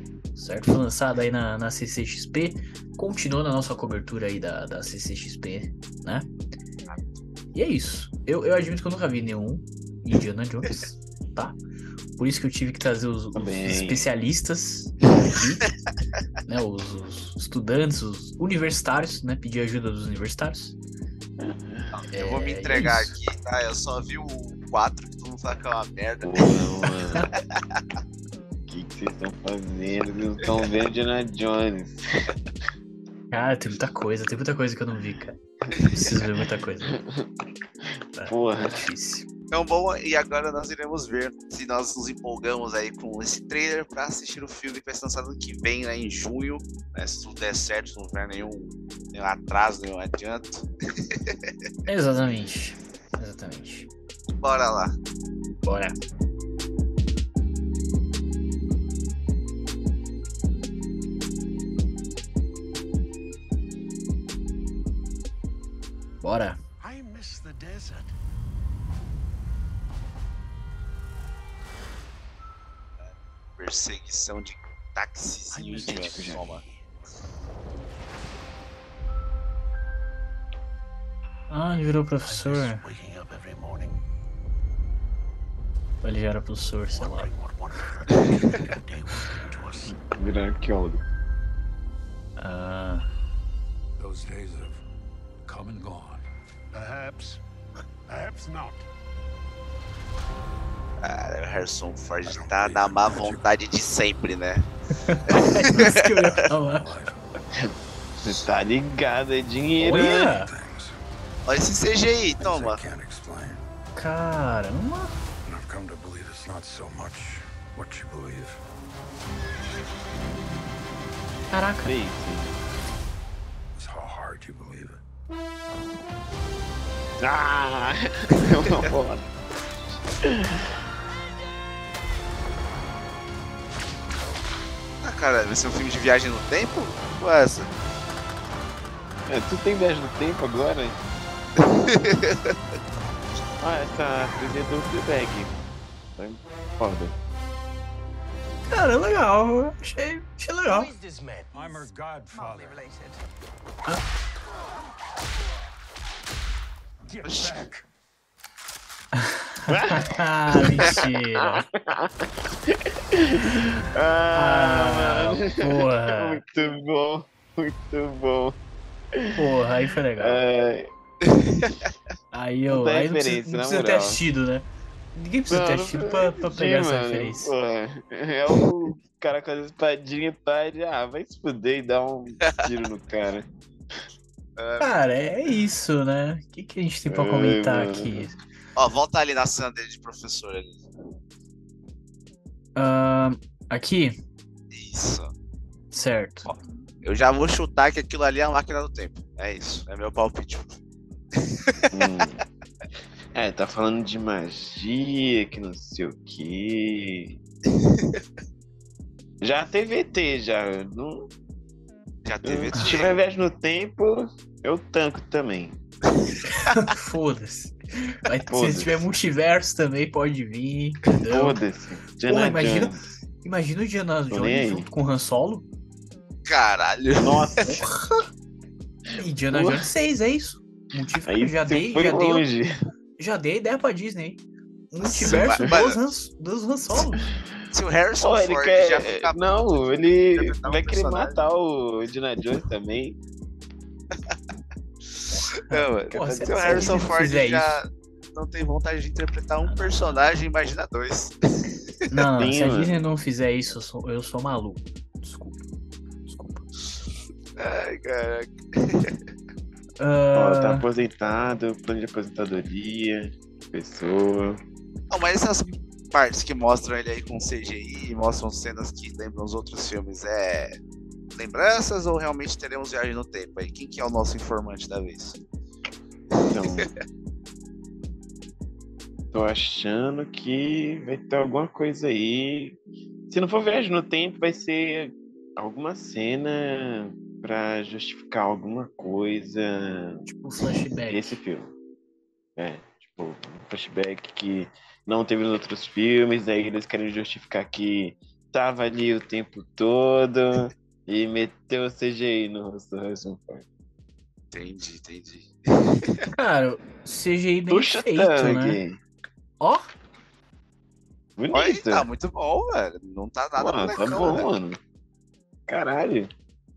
Certo? Foi lançado aí na, na CCXP, continuou na nossa cobertura aí da, da CCXP, né? E é isso. Eu, eu admito que eu nunca vi nenhum Indiana Jones, tá? Por isso que eu tive que trazer os, os Também. especialistas aqui, né? Os, os estudantes, os universitários, né? Pedir ajuda dos universitários. Eu vou me É, entregar isso. aqui, tá? Eu só vi o 4, que todo mundo fala que é uma merda. Pô, mano. O que que vocês estão fazendo? Vocês estão vendo Diana Jones. Cara, Ah, tem muita coisa, tem muita coisa que eu não vi, cara. Eu preciso ver muita coisa. É Porra. difícil. Então, bom, e agora nós iremos ver se nós nos empolgamos aí com esse trailer pra assistir o filme que vai ser lançado ano que vem, né, em junho. né, se tudo der certo, se não houver nenhum, nenhum atraso, nenhum adianto. Exatamente. Exatamente. Bora lá. Bora. Bora. I miss the desert. Perseguição de I táxizinho miss de the Indiana tree. Jones. Ah, ele I virou miss professor. waking up every morning, Ele já era professor, sei lá. wondering what wonderful adventures the day will bring to us. Virar arqueólogo. Ah, Those days have come and gone. Perhaps, perhaps not. Cara, o Harrison Ford tá na má vontade de sempre, né? é isso que eu ia falar. Life Você tá ligado, é dinheiro. né? Olha! things Olha esse é CGI, I toma. can't explain. Caramba! And I've come to believe it's not so much what you believe. Caraca! É isso. It's how hard you believe it. Ah! Bora. Ah, cara, vai ser um filme de viagem no tempo? Ou essa? É, tu tem 10 do tempo agora? ah, essa trilha do Fleabag. Tá foda. Cara, é legal. Achei, achei legal. I'm her godfather. Get back. Ah, mentira. Ah, Ah, mano. porra. Muito bom. Muito bom. Porra, aí foi legal. É, Aí eu. Não tem Aí não precisa, referência, não na precisa ter moral. assistido, né? Ninguém precisa ter Não, assistido pra, pra sim, pegar essa mano, referência. porra. é o cara com as espadinhas e pá, ele, ah, vai se fuder e dar um tiro no cara. Cara, é isso, né? O que, que a gente tem pra É, comentar mano. aqui? Ó, volta ali na cena dele de professor ali. Ah, aqui? Isso. Certo. Eu já vou chutar que aquilo ali é a máquina do tempo. É isso. É meu palpite. Hum. É, tá falando de magia, que não sei o que. Já teve ET, já. Não, Já teve se esse tiver jeito. viagem no tempo, eu tanco também. Foda-se. Vai- Foda-se. Se tiver multiverso também, pode vir. Entendeu? Foda-se. Diana imagina- Jones. Imagina o Diana Tô nem Jones aí. junto com o Han Solo Caralho. Nossa, e Diana Porra. Jones 6, é isso. Multiverso, aí já, você dei, foi já, dei, um longe. já dei ideia pra Disney. Multiverso vai- vai- dos, Han, dos Han Solo. Se o Harrison Pô, ele Ford quer. já fica Não, já ele matar um vai querer personagem. matar o Indiana Jones também. Não, mano. Porra, se, se- o se Harrison ele Ford fizer já não tem vontade de interpretar um personagem, imagina dois. Não, Sim, se a mano. Disney não fizer isso, eu sou, eu sou maluco. Desculpa. Desculpa. Ai, caraca. Ah, Ó, tá aposentado, plano de aposentadoria, pessoa. Não, mas essas partes que mostram ele aí com CGI, mostram cenas que lembram os outros filmes, é lembranças ou realmente teremos viagem no tempo aí? Quem que é o nosso informante da vez? Então. tô achando que vai ter alguma coisa aí Se não for viagem no tempo, vai ser alguma cena pra justificar alguma coisa Tipo, flashback. desse filme. É, tipo, um flashback que não teve nos outros filmes, aí eles querem justificar que tava ali o tempo todo e meteu o CGI no rosto do Harrison Ford. Entendi, entendi. Cara, CGI bem Puxa feito, né? tanque! Ó, tá Olha, Bonito! tá muito bom, velho. Não tá nada Mano, tá bonecão, bom, velho. mano. Caralho.